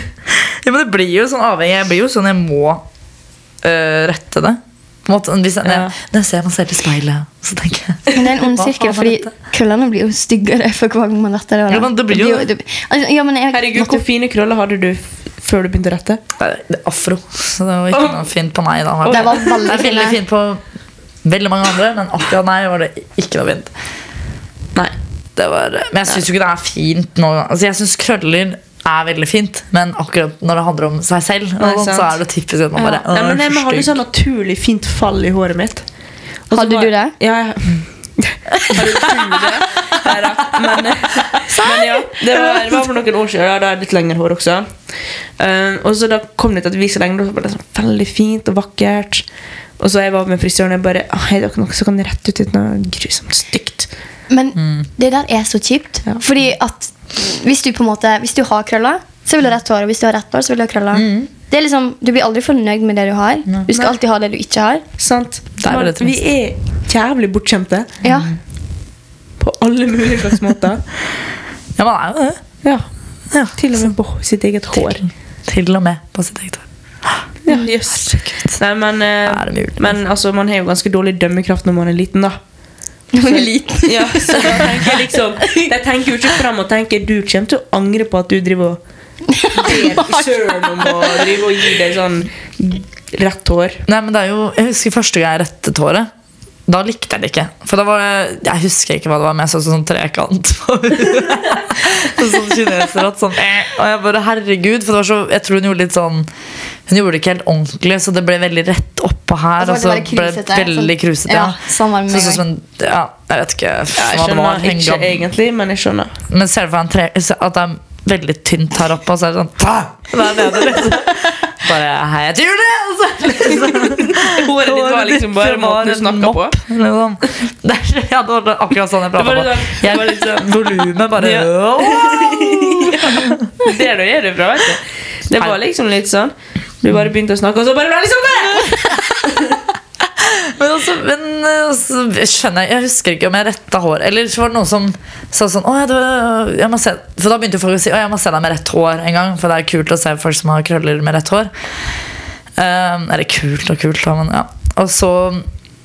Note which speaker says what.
Speaker 1: ja, men det blir jo sånn avhengig. Jeg blir jo sånn jeg må øh, rette det. På en måte, hvis jeg,
Speaker 2: Ja.
Speaker 1: når jeg ser meg selv i speilet, så tenker jeg
Speaker 3: Men det er en ond
Speaker 1: Hva faen
Speaker 3: sirkel,
Speaker 1: var
Speaker 3: fordi
Speaker 1: dette?
Speaker 3: krøllene blir jo styggere for hver gang man retter det.
Speaker 1: Ja, men det blir jo
Speaker 3: det. Altså, ja, men jeg,
Speaker 2: Herregud, hvor fine krøller hadde du f- før du begynte å rette?
Speaker 1: Det er- det er afro, så det var ikke noe fint på meg da.
Speaker 3: Det var veldig
Speaker 1: det er veldig
Speaker 3: fine.
Speaker 1: fint på veldig mange andre, men akkurat meg var det ikke noe fint.
Speaker 2: Nei.
Speaker 1: det var, eh, men jeg syns jo ikke det er fint nå. Altså, jeg syns krøller er veldig fint, men akkurat når det handler om seg selv,
Speaker 2: Nei,
Speaker 1: og sånt, så
Speaker 2: sant.
Speaker 1: er det typisk at man bare
Speaker 2: Nei, men jeg hadde sånn naturlig fint fall i håret mitt. Og så
Speaker 3: Hadde
Speaker 2: var-
Speaker 3: du det?
Speaker 2: Ja, jeg Hadde du det? Nei da. Men, eh, men ja, det var, det var for noen år siden. Da, da hadde jeg litt lengre hår også. Eh, og så da kom det til at vi så lenge, da var det sånn veldig fint og vakkert. Og så jeg var med frisøren og jeg bare «Åh, Hei, dere noe som kan rette ut litt noe grusomt stygt.
Speaker 3: Men det der er så kjipt.
Speaker 2: Ja.
Speaker 3: Fordi at hvis du på en måte Hvis du har krøller, så vil du ha rett hår. Og hvis du har rett hår, så vil du ha krøller. Det er liksom, du blir aldri fornøyd med det du har. Du skal alltid ha det du ikke har.
Speaker 2: Mm. Sant?
Speaker 1: er veldig
Speaker 2: vi er jævlig bortskjemte
Speaker 3: Ja.
Speaker 2: på alle mulige slags måter.
Speaker 1: Ja, man er jo det.
Speaker 2: Ja.
Speaker 1: Ja.
Speaker 2: Til og med på sitt eget hår.
Speaker 1: Til, til og med på sitt eget hår.
Speaker 2: Ja, jøss. Mm, Nei, men, eh,
Speaker 1: Er det mulig?
Speaker 2: men altså, man har jo ganske dårlig dømmekraft når man er liten, da.
Speaker 3: Når man er liten.
Speaker 2: Ja, så da tenker jeg liksom De tenker jo ikke fram og tenker du kommer til å angre på at du driver og ber i søren om å drive og gi deg sånn rett hår.
Speaker 1: Nei, men det er jo, Jeg husker første gang jeg rettet håret. Da likte jeg det ikke. For da var det, Jeg husker ikke hva det var, men jeg så sånn trekant på huet. sånn kineserhatt. Sånn, eh. Og jeg bare herregud. For det var så, jeg tror hun gjorde litt sånn Hun gjorde det ikke helt ordentlig, så det ble veldig rett oppå her.
Speaker 3: Og
Speaker 1: Og så
Speaker 3: så ble Altså, det
Speaker 1: ble
Speaker 3: veldig
Speaker 1: det
Speaker 3: krusete,
Speaker 1: veldig krusete.
Speaker 3: sånn- ja,
Speaker 1: Ja,
Speaker 3: sånn var det med
Speaker 1: Så-
Speaker 3: en
Speaker 1: så- sånn- ja, jeg vet ikke
Speaker 2: Jeg
Speaker 1: hva det var.
Speaker 2: skjønner ikke
Speaker 1: hengam.
Speaker 2: egentlig, men jeg skjønner.
Speaker 1: Men ser du for deg en tre- så at det er veldig tynt her oppe, og så er det sånn «Ta!» Der nede, liksom. Bare Hei, jeg heter Julie! Og så
Speaker 2: Håret ditt var liksom bare måten du snakket på.
Speaker 1: Liksom. Det er, ja, det var akkurat sånn jeg
Speaker 2: Det var litt
Speaker 1: pratet på.
Speaker 2: sånn- det var
Speaker 1: Jeg,
Speaker 2: litt sånn-
Speaker 1: volumet bare
Speaker 2: Ja. Det er det, det er det bra, vet du. Det var liksom litt sånn. Du bare begynte å snakke, og så bare ble det liksom det!
Speaker 1: Men, altså, men eh, så skjønner jeg Jeg husker ikke om jeg retta hår. Eller så var det noen som sa sånn Å, ja, du, jeg må se. For da begynte jo folk å si Å, jeg må se deg med rett hår en gang. For det er kult å se folk som har krøller med rett hår. Um, eller kult og kult, da, men ja. Og så